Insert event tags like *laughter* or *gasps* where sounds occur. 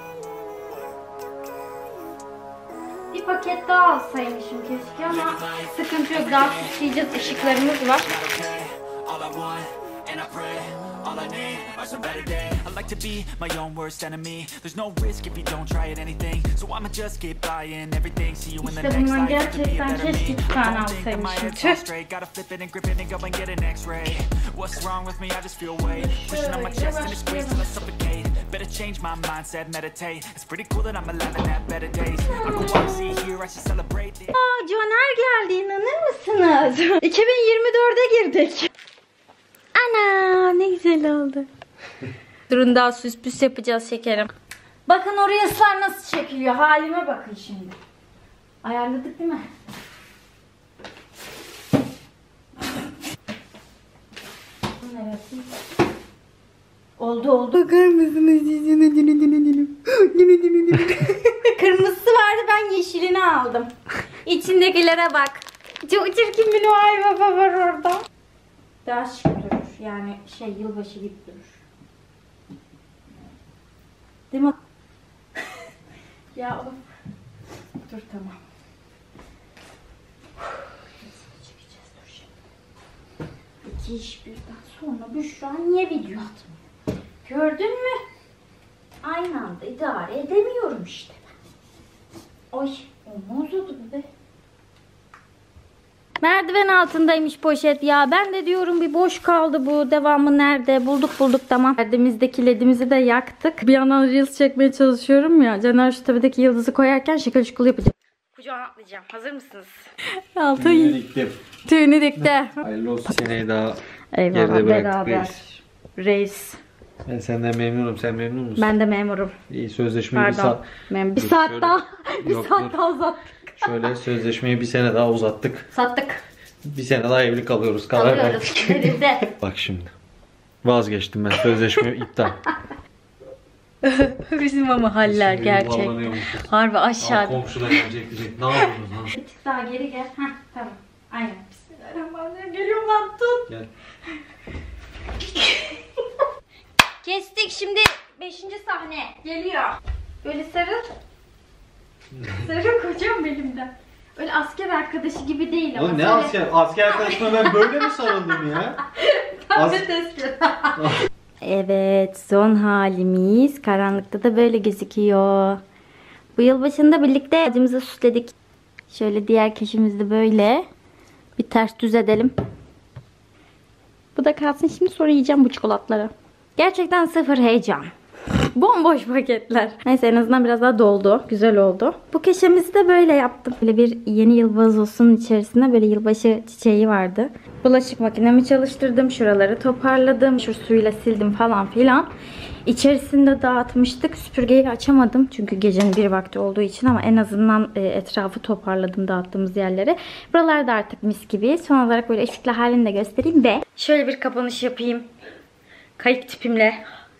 Bir paket daha alsaymışım keşke ama sıkıntı yok. Daha süsleyeceğiz. Işıklarımız var. All I want, and I pray, all I need are some better days. I like to be my own worst enemy. There's no risk if you don't try at anything. So I'ma just keep buying everything. See you in the next life. to be a better me. iki Don't think my head's all straight. Gotta flip it and grip it and go and get an x-ray. What's wrong with me? I just feel weight. Pushing on my chest and it squeezes till I suffocate. Change my mindset, meditate. It's pretty cool that I'm alive and have better days. I go out, see here, I should celebrate it. Aa Caner geldi inanır mısınız? *laughs* 2024'e girdik. Ana ne güzel oldu. Durun daha süs püs yapacağız şekerim. Bakın oraya ıslar nasıl çekiliyor. Halime bakın şimdi. Ayarladık değil mi? Neresi? Oldu oldu. Bakar mısınız? *gasps* *laughs* Kırmızısı vardı ben yeşilini aldım. İçindekilere bak. Çok çirkin bir Noel Baba var orada. Daha şık durur. Yani şey yılbaşı gibi durur. Değil mi? *laughs* ya of. Dur tamam. İki iş birden sonra Büşra niye video atmıyor? Gördün mü? Aynı anda idare edemiyorum işte ben. Ay o uzadı bu be. Merdiven altındaymış poşet ya. Ben de diyorum bir boş kaldı bu. Devamı nerede? Bulduk bulduk tamam. Ledimizdeki ledimizi de yaktık. Bir yandan reels çekmeye çalışıyorum ya. Caner şu tepedeki yıldızı koyarken şıkır şıkıl yapacağım. Kucağına atlayacağım. Hazır mısınız? Altı Diktim. tüyünü dikti. Hayırlı olsun. Seneyi daha Eyvallah geride bıraktık beraber. reis. Reis. Ben senden memnunum. Sen memnun musun? Ben de memurum. İyi sözleşmeyi bir Pardon. saat... Mem bir saat şöyle- daha. Bir Yok, saat dur. daha uzattık. Şöyle sözleşmeyi bir sene daha uzattık. Sattık. Bir sene daha evli kalıyoruz. Karar Kalıyoruz. *laughs* Bak şimdi. Vazgeçtim ben. Sözleşme *laughs* iptal. Bizim ama haller Şimdi gerçek. Harbi Aa, aşağıda. komşu da gelecek diyecek. Ne yapıyorsunuz lan? Bir tık daha geri gel. Heh tamam. Aynen. Bismillahirrahmanirrahim. Geliyorum lan tut. Gel. *laughs* Kestik şimdi 5. sahne geliyor. Böyle sarıl. sarıl kocam belimden. Öyle asker arkadaşı gibi değil ama. Oğlum ne böyle asker? Asker arkadaşıma ben böyle mi sarıldım ya? *laughs* As- *laughs* Evet son halimiz. Karanlıkta da böyle gözüküyor. Bu yıl başında birlikte ağacımızı süsledik. Şöyle diğer köşemizde böyle. Bir ters düz edelim. Bu da kalsın. Şimdi sonra yiyeceğim bu çikolatları. Gerçekten sıfır heyecan. Bomboş paketler. Neyse en azından biraz daha doldu. Güzel oldu. Bu köşemizi de böyle yaptım. Böyle bir yeni yıl vazosunun içerisinde böyle yılbaşı çiçeği vardı. Bulaşık makinemi çalıştırdım. Şuraları toparladım. Şu suyla sildim falan filan. İçerisinde dağıtmıştık. Süpürgeyi açamadım. Çünkü gecenin bir vakti olduğu için ama en azından e, etrafı toparladım dağıttığımız yerleri. Buralar da artık mis gibi. Son olarak böyle eşikli halini de göstereyim ve şöyle bir kapanış yapayım. Kayık tipimle